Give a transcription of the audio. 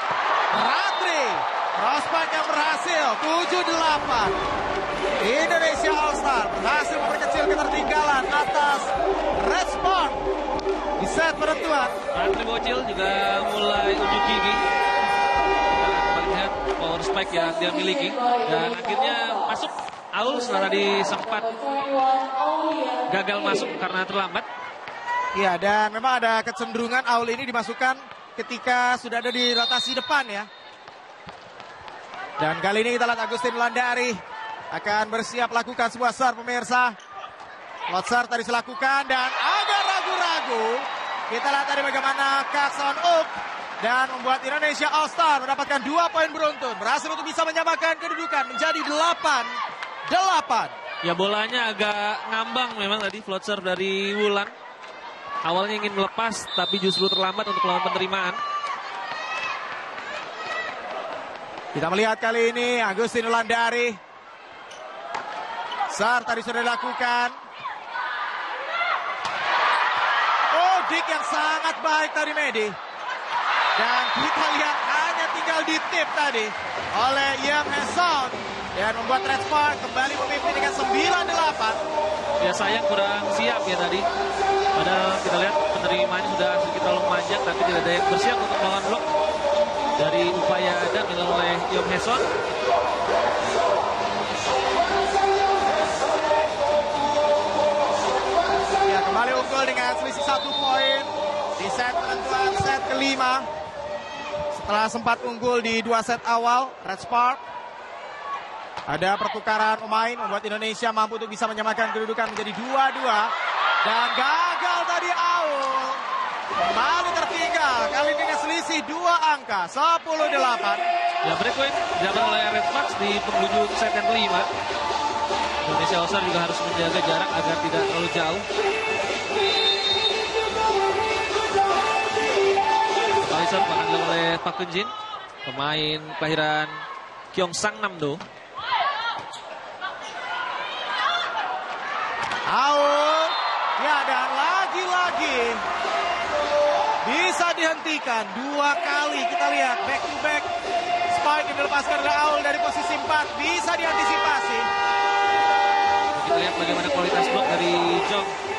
Ratri, prospek yang berhasil. 7-8. Indonesia All Star berhasil memperkecil ketertinggalan atas Respon di set penentuan. Ratri Bocil juga mulai unjuk gigi. Kita lihat power spike yang dia miliki. Dan akhirnya masuk. Aul setelah tadi sempat gagal masuk karena terlambat. Ya dan memang ada kecenderungan Aul ini dimasukkan ketika sudah ada di rotasi depan ya. Dan kali ini kita lihat Agustin Landari akan bersiap lakukan sebuah serve pemirsa. Lot serve tadi dilakukan dan agak ragu-ragu. Kita lihat tadi bagaimana Kakson Up dan membuat Indonesia All Star mendapatkan dua poin beruntun. Berhasil untuk bisa menyamakan kedudukan menjadi 8 8. Ya bolanya agak ngambang memang tadi float serve dari Wulan. Awalnya ingin melepas tapi justru terlambat untuk melawan penerimaan. Kita melihat kali ini Agustin Ulandari. Sar tadi sudah dilakukan. Oh, dik yang sangat baik dari Medi. Dan kita lihat hanya tinggal di tip tadi oleh Yang Heson. Dan membuat Red Spark kembali memimpin dengan 9-8. Ya sayang kurang siap ya tadi. Padahal kita lihat penerimaannya sudah sedikit terlalu panjang tapi tidak ada yang bersiap untuk melawan blok dari upaya dilakukan oleh Yom Heson. Selisih satu poin di set penentuan set kelima. Setelah sempat unggul di dua set awal, Red Spark ada pertukaran pemain membuat Indonesia mampu untuk bisa menyamakan kedudukan menjadi 2-2 dan gagal tadi Aul. Kembali tertinggal kali ini selisih dua angka 10-8. Ya point didapat oleh Red Fox di penghujung set yang kelima. Indonesia Star juga harus menjaga jarak agar tidak terlalu jauh. Oleh Pak Kenjin. Pemain kelahiran Gyeongsang Namdo. Aul, ya dan lagi-lagi bisa dihentikan dua kali kita lihat back to back spike yang dilepaskan oleh Aul dari posisi 4 bisa diantisipasi. Kita lihat bagaimana kualitas blok dari Jong